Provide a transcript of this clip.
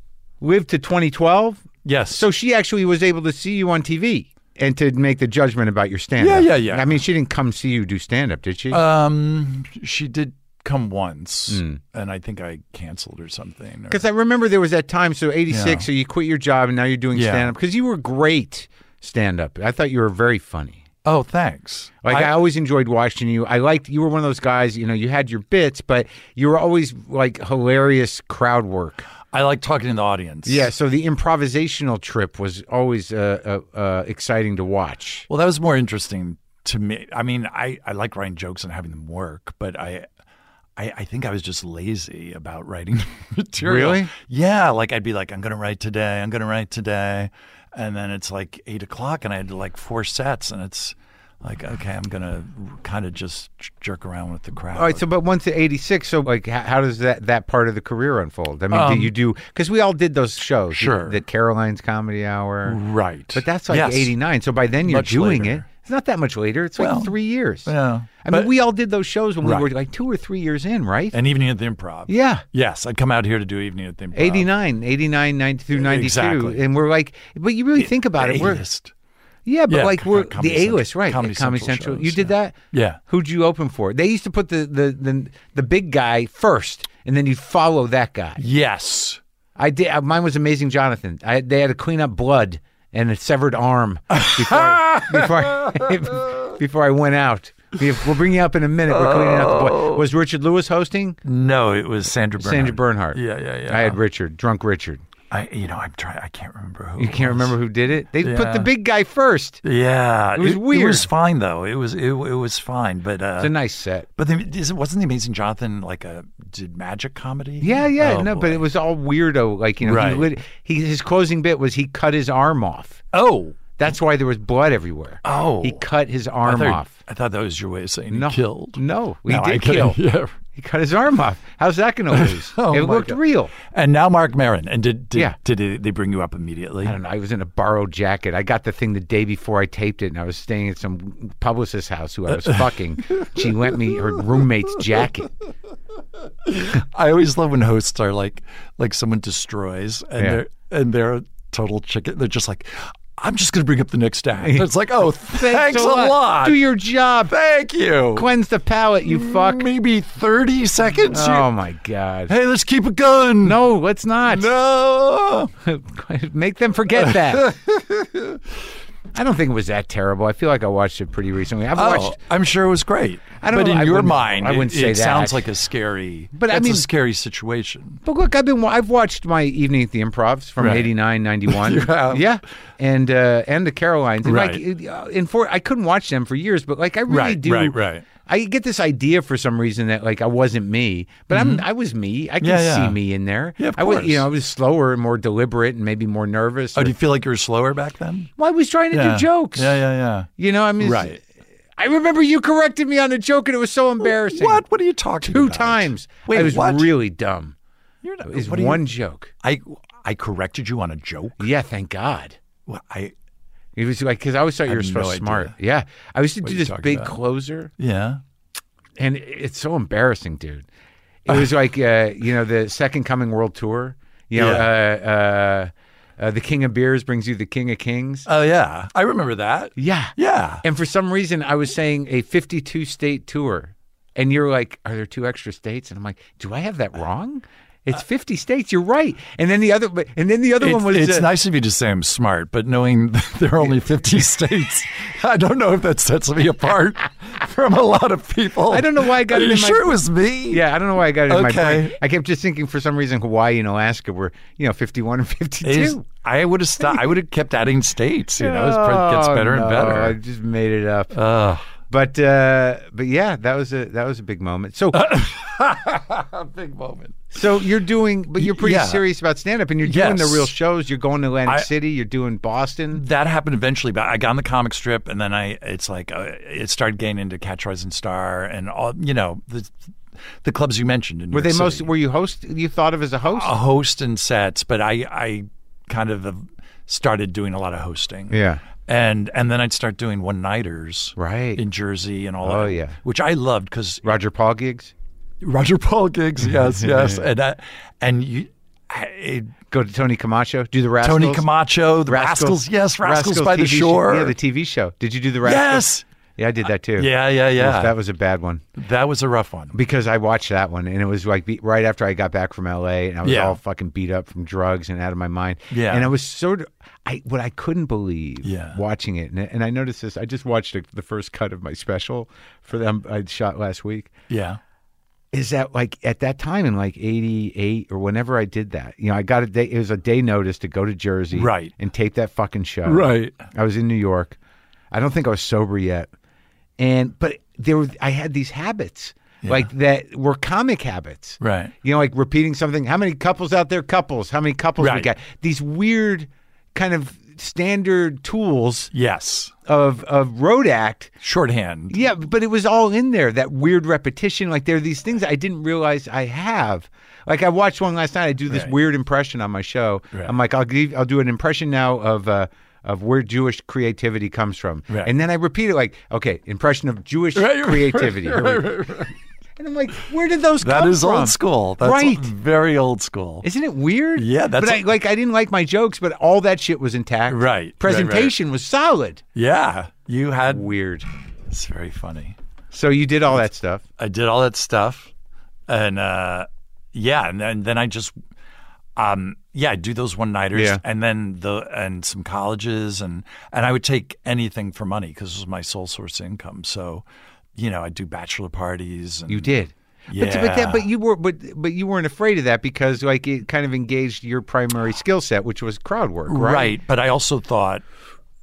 lived to 2012. Yes. So she actually was able to see you on TV and to make the judgment about your stand up. Yeah, yeah, yeah. I mean, she didn't come see you do stand up, did she? um, she did come once, Mm. and I think I canceled or something. or- Because I remember there was that time, so 86, Yeah. so you quit your job and now you're doing Yeah. stand up because you were great stand up. I thought you were very funny. oh, thanks. Like I, always enjoyed watching you. I liked you were one of those guys, you know, you had your bits, but you were always like hilarious crowd work. I like talking to the audience. Yeah, so the improvisational trip was always uh, uh, uh, exciting to watch. Well, that was more interesting to me. I mean, I, I like writing jokes and having them work, but I, I I think I was just lazy about writing material. Really? Yeah. Like I'd be like, I'm gonna write today. I'm gonna write today, and then it's like eight o'clock, and I had like four sets, and it's like, okay, I'm gonna kind of just j- jerk around with the crowd. All right, so but once at 86, so like how, how does that that part of the career unfold? I mean, do you do cuz we all did those shows, Sure. the Caroline's Comedy Hour. right. But that's like Yes. 89. So by then you're Much doing later. it. It's not that much later. It's like Well, 3 years. yeah, I but- mean, we all did those shows when Right. we were like 2 or 3 years in, right? And evening at the improv. yeah. Yes, I'd come out here to do evening at the improv. 89, 89, 90 through 92. Exactly. And we're like, but you really think about it. We're, A-list. yeah, but Yeah, like we're Comedy the A list, Central- right? Comedy at Comedy Central Central. shows, you did yeah. that? Yeah. Who'd you open for? They used to put the, the, the, the big guy first, and then you'd follow that guy. Yes. I did. uh, Mine was Amazing Jonathan. I, they had to clean up blood and a severed arm before, I- before, I, before I went out. We- We'll bring you up in a minute. We're cleaning out the blood. Was Richard Lewis hosting? No, it was Sandra Bernhard. Sandra Bernhardt. Yeah, yeah, yeah. I had Richard, drunk Richard. I, you know, I'm trying. I can't remember who. You it can't was. remember who did it? They put the Yeah. big guy first. Yeah, It was It weird. was fine though. It was it, it was fine, but uh, It's a nice set. but the, is- wasn't the Amazing Jonathan like a did magic comedy? Yeah, yeah, Oh, no, but boy. it was all weirdo. Like you know, he, Right. lit, he his closing bit was he cut his arm off. oh That's why there was blood everywhere. oh. He cut his I arm thought, off. I thought that was your way of saying No, he killed. No, he No, I did kill. couldn't- Yeah. He cut his arm off. How's that going to lose? Oh, it my looked God. real. And now Mark Maron. And did did, Yeah. did they- they bring you up immediately? I don't know. I was in a borrowed jacket. I got the thing the day before I taped it, and I was staying at some publicist's house who I was fucking. She lent me her roommate's jacket. I always love when hosts are like, like someone destroys and Yeah. they're and they're a total chicken. They're just like, I'm just going to bring up the next act. It's like, oh, thanks, a lot. Do your job. Thank you. Cleanse the palate, Mm. you fuck. Maybe 30 seconds. You- Oh my god. hey, let's keep it going. No, let's not. no. Make them forget that. I don't think it was that terrible. I feel like I watched it pretty recently. I've Oh, watched. I'm sure it was great. I don't but know. in I your wouldn't- mind, I wouldn't it, say it sounds that. like a scary. But I it's mean- a scary situation. But look, I've been I've watched my evening at the Improvs from Right. '89, '91. You have? Yeah, and uh, and the Carolines. And Right. Like, it- uh, and for I couldn't watch them for years, but like I really Right, do. right, right. I get this idea for some reason that like I wasn't me, but I'm I was me. I can Mm-hmm. Yeah, yeah. see me in there. Yeah, of I was, you course. know, I was slower and more deliberate and maybe more nervous. Oh, or- do you feel like you were slower back then? well, I was trying to Yeah. do jokes. Yeah, yeah, yeah. You know, I mean, it's- Right. I remember you corrected me on a joke, and it was so embarrassing. What? What are you talking Two about? times. Wait, I was what? really dumb. You're not, It was what are you- one joke. I I corrected you on a joke. Yeah, thank God. Well, I It was like because I always thought you were have so no idea smart. Yeah, I used to do you're this talking big about. closer, yeah. and it- it's so embarrassing, dude. It was like uh, you know the Second Coming World Tour. You know, uh, uh, uh, the King of Beers brings you the King of Kings. Oh yeah, I remember that. yeah, Yeah. And for some reason, I was saying a 52 state tour. And you're like, are there two extra states? And I'm like, do I have that wrong? It's 50 states. You're right. And then the other, and then the other one It's, was. it's uh, nice of you to say I'm smart, but knowing that there are only 50 states, I don't know if that sets me apart from a lot of people. I don't know why I got Are it you in my- sure it was me? Yeah, I don't know why I got it in my Okay. brain. I kept just thinking for some reason Hawaii and Alaska were, you know, 51 and 52. It is- I would have stopped. I would have kept adding states. You know, as it gets better Oh, and no, I better. just made it up. Ugh. But uh, but yeah, that was a that was a big moment. So A big moment. so you're doing, but you're pretty yeah. serious about stand up, and you're doing Yes. the real shows. You're going to Atlantic I- City. You're doing Boston. That happened eventually, but I got on the comic strip, and then I it's like uh, it started getting into Catch Rising Star and all you know the the clubs you mentioned. In Were they most? Were you host? You thought of as a host? a host and sets? But I I kind of started doing a lot of hosting. Yeah. and and then I'd start doing one nighters Right. in Jersey and all. Oh, that, yeah. which I loved because Roger Paul gigs. Roger Paul gigs. Yes, yes, and that and you. I- It, Go to Tony Camacho. Do the Rascals. Tony Camacho, the Rascals, yes, Rascals, by the TV show- Shore. Yeah, the TV show. Did you do the Rascals? Yes! Yeah, I did that too. yeah, yeah, yeah. That was a bad one that was a rough one. because I watched that one and it was like be- right after I got back from LA and I was Yeah. all fucking beat up from drugs and out of my mind. Yeah. And I was sort of I what I couldn't believe Yeah. watching it and, and I noticed this. I just watched the the first cut of my special for them I shot last week. Yeah. is that like at that time in like 88 or whenever I did that, you know, I got a day, it was a day notice to go to Jersey Right. and tape that fucking show. Right. I was in New York. I don't think I was sober yet. And, but there were, I had these habits like that were comic habits. Right. You know, like repeating something. How many couples out there? Couples. How many couples we Right. got? These weird kind of standard tools Yes. of, of road act Shorthand. yeah, but it was all in there. That weird repetition. Like there are these things I didn't realize I have. Like I watched one last night. I do this Right. weird impression on my show. Right. I'm like, I'll give, I'll do an impression now of. Uh, of where Jewish creativity comes from, Right. and then I repeat it like, okay, impression of Jewish Right, right, creativity, right, Here we- and I'm like, where did those That come is from? old school. That's right? Very old school. Isn't it weird? Yeah, that's but I, a- like I didn't like my jokes, but all that shit was intact. Right, right, right. presentation was solid. yeah. You had. Weird. It's very funny. So you did all that stuff. I did all that stuff, and uh, yeah, and then, then I just, um, yeah, I do those one nighters, Yeah. and then the and some colleges, and and I would take anything for money because this was my sole source income. So, you know, I do bachelor parties. And, You did. But, but that, Yeah. but you were, but but you weren't afraid of that because like it kind of engaged your primary skill set, which was crowd work, right? but I also thought.